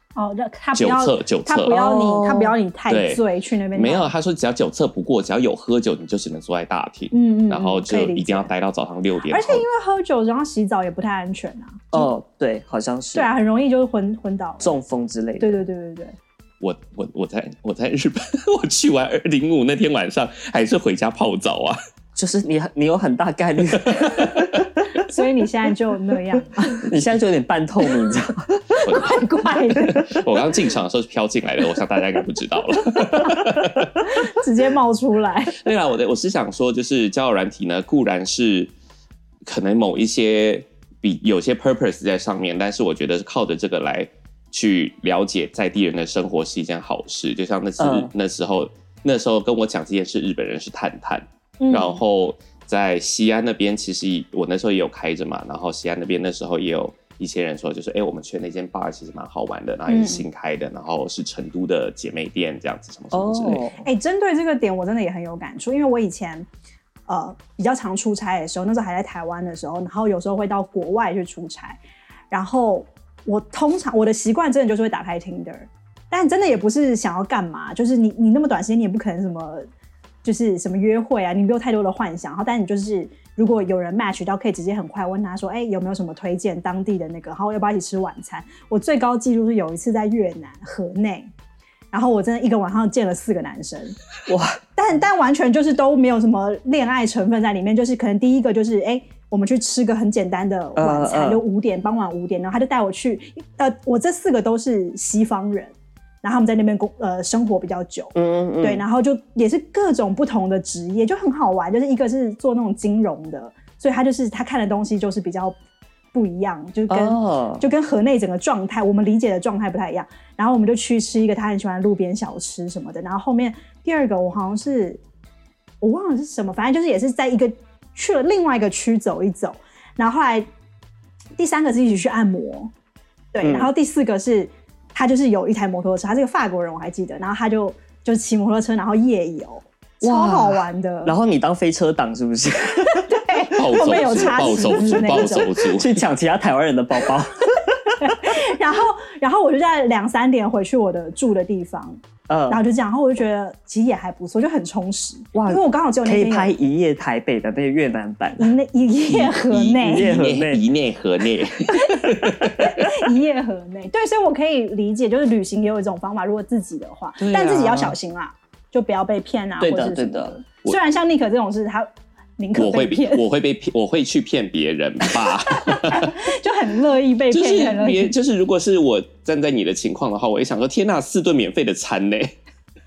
哦，那他不酒要测，酒他不测。要哦你，他不要你太对醉去那边没闹有，，他啊说只要酒测不过，只要有喝酒，你就只能坐在大厅，嗯嗯，然后嗯可以就理一定要解待到早上六点。而且因为喝酒然后洗澡也不太安全啊，哦，对，好像是 对啊，很容易就是昏昏倒了。中风之类的。对对对对对，我我我在我在日本， 我去完二零五那天晚上还是回家泡澡啊。 就是你你有很大概率，所以你现在就那 样，你现在就有点半透明，你知道吗？我怪怪的，我刚进场的时候是飘进来的，我想大家应该不知道了。直接冒出来。对啊啦，我的我是想说，就是交友软体呢，固然是可能某一些比有些 purpose 在上面，但是我觉得是靠着这个来去了解在地人的生活是一件好事。就像那次、嗯那时候，那时候跟我讲这件事，日本人是探探，嗯然后在西安那边，其实我那时候也有开着嘛，然后西安那边那时候也有一些人说，就是哎、诶我们去那间 bar 其实蛮好玩的，嗯然后也是新开的，然后是成都的姐妹店这样子什么什么之类的。哦，哎、针对这个点，我真的也很有感触，因为我以前呃比较常出差的时候，那时候还在台湾的时候，然后有时候会到国外去出差，然后我通常我的习惯真的就是会打开 Tinder，但真的也不是想要干嘛，就是你你那么短时间，你也不可能什么。就是什么约会啊，你没有太多的幻想，然后但你就是如果有人 match 到，可以直接很快问他说，哎、有没有什么推荐当地的那个，然后要不要一起吃晚餐？我最高纪录是有一次在越南河内，然后我真的一个晚上见了四个男生，哇，但但完全就是都没有什么恋爱成分在里面，就是可能第一个就是哎。我们去吃个很简单的晚餐嗯嗯就五点，傍晚五点，然后他就带我去，呃，我这四个都是西方人，然后他们在那边工呃生活比较久，嗯嗯，对，然后就也是各种不同的职业，就很好玩。就是一个是做那种金融的，所以他就是他看的东西就是比较不一样，就是跟、哦就跟河内整个状态我们理解的状态不太一样。然后我们就去吃一个他很喜欢的路边小吃什么的。然后后面第二个我好像是我忘了是什么，反正就是也是在一个去了另外一个区走一走。然后后来第三个是一起去按摩，对，嗯然后第四个是他就是有一台摩托车，他是个法国人我还记得，然后他就就骑摩托车然后夜游，超哇好玩的。然后你当飞车党是不 是？对，暴后走面有族，插暴旗走子族，那暴一种。走族，去抢其他台湾人的包包？ 然后然后我就在两三点回去我的住的地方，嗯然，后就这样，然后我就觉得其实也还不错，就很充实。哇因为我刚好只有那可天以有拍一夜台北的那个越南版。一内一夜河一夜内，河内一内河内。一夜河内。对，所以我可以理解，就是旅行也有一种方法，如果自己的话，对啊但自己要小心啦，就不要被骗啊，对的或者是什么对的。我虽然像尼可这种事，他宁 可我会被被骗，我会被骗，我会去骗别人 吧。就很乐意被就骗，是很乐别意。就是，如果是我站在你的情况的话，我也想说，天呐，四顿免费的餐呢？